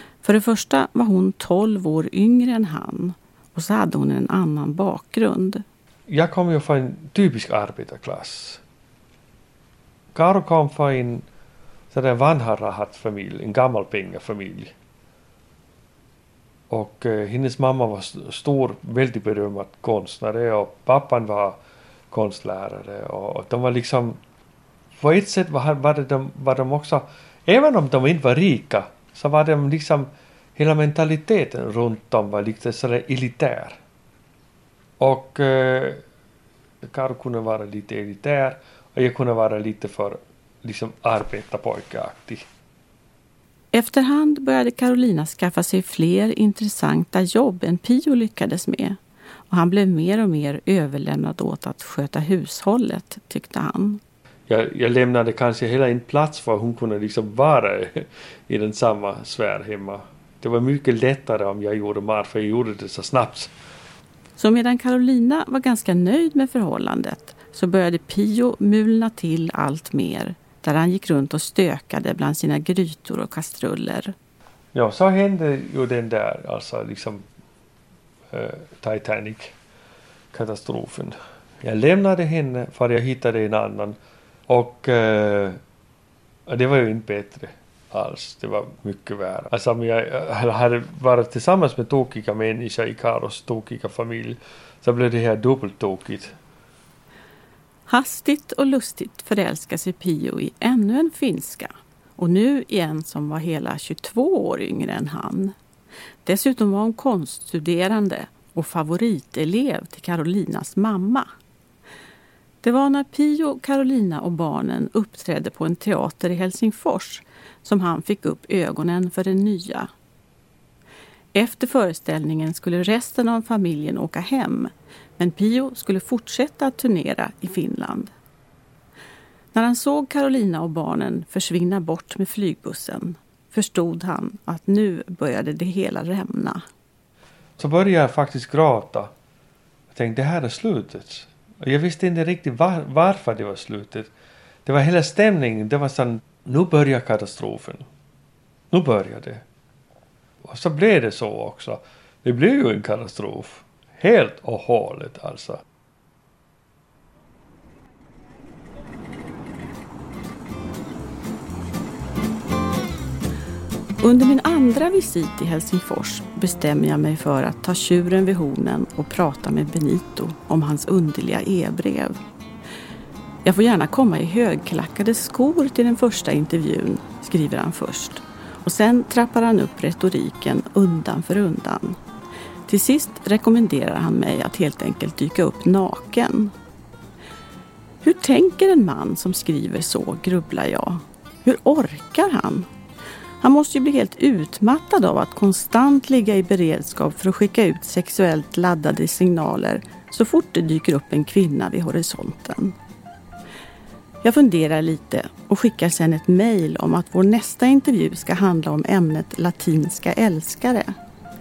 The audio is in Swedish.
För det första var hon 12 år yngre än han och så hade hon en annan bakgrund. Jag kom ju från en typisk arbetarklass. Karo kom från en vanharrahat-familj, en gammal pengafamilj. Och eh, hennes mamma var stor, väldigt berömd konstnär och pappan var konstlärare och, och de var liksom på ett sätt var, var, de, var de också, även om de inte var rika, så var de liksom hela mentaliteten runt dem var lite sådär elitär. Och eh, Karl kunde vara lite elitär och jag kunde vara lite för liksom arbetarpojkeaktig. Efterhand började Carolina skaffa sig fler intressanta jobb än Pio lyckades med. Och han blev mer och mer överlämnad åt att sköta hushållet, tyckte han. Jag, jag lämnade kanske hela en plats för att hon kunde liksom vara i den samma sfär hemma. Det var mycket lättare om jag gjorde mat för jag gjorde det så snabbt. Så medan Carolina var ganska nöjd med förhållandet så började Pio mulna till allt mer där han gick runt och stökade bland sina grytor och kastruller. Ja, så hände ju den där alltså liksom eh, Titanic-katastrofen. Jag lämnade henne för jag hittade en annan och eh, det var ju inte bättre alls. Det var mycket värre. Alltså om jag eh, hade varit tillsammans med tokiga människor i Karos tokiga familj så blev det här dubbelt tokigt. Hastigt och lustigt förälskar sig Pio i ännu en finska och nu i en som var hela 22 år yngre än han. Dessutom var hon konststuderande och favoritelev till Carolinas mamma. Det var när Pio, Carolina och barnen uppträdde på en teater i Helsingfors som han fick upp ögonen för den nya. Efter föreställningen skulle resten av familjen åka hem men Pio skulle fortsätta att turnera i Finland. När han såg Carolina och barnen försvinna bort med flygbussen förstod han att nu började det hela rämna. Så började jag faktiskt gråta. Jag tänkte det här är slutet. Och jag visste inte riktigt var, varför det var slutet. Det var hela stämningen. Det var sån, nu börjar katastrofen. Nu börjar det. Och så blev det så också. Det blev ju en katastrof. Helt och hållet alltså. Under min andra visit i Helsingfors bestämmer jag mig för att ta tjuren vid hornen och prata med Benito om hans underliga e-brev. Jag får gärna komma i högklackade skor till den första intervjun, skriver han först. Och sen trappar han upp retoriken undan för undan. Till sist rekommenderar han mig att helt enkelt dyka upp naken. Hur tänker en man som skriver så, grubblar jag. Hur orkar han? Han måste ju bli helt utmattad av att konstant ligga i beredskap för att skicka ut sexuellt laddade signaler så fort det dyker upp en kvinna vid horisonten. Jag funderar lite och skickar sedan ett mejl om att vår nästa intervju ska handla om ämnet latinska älskare.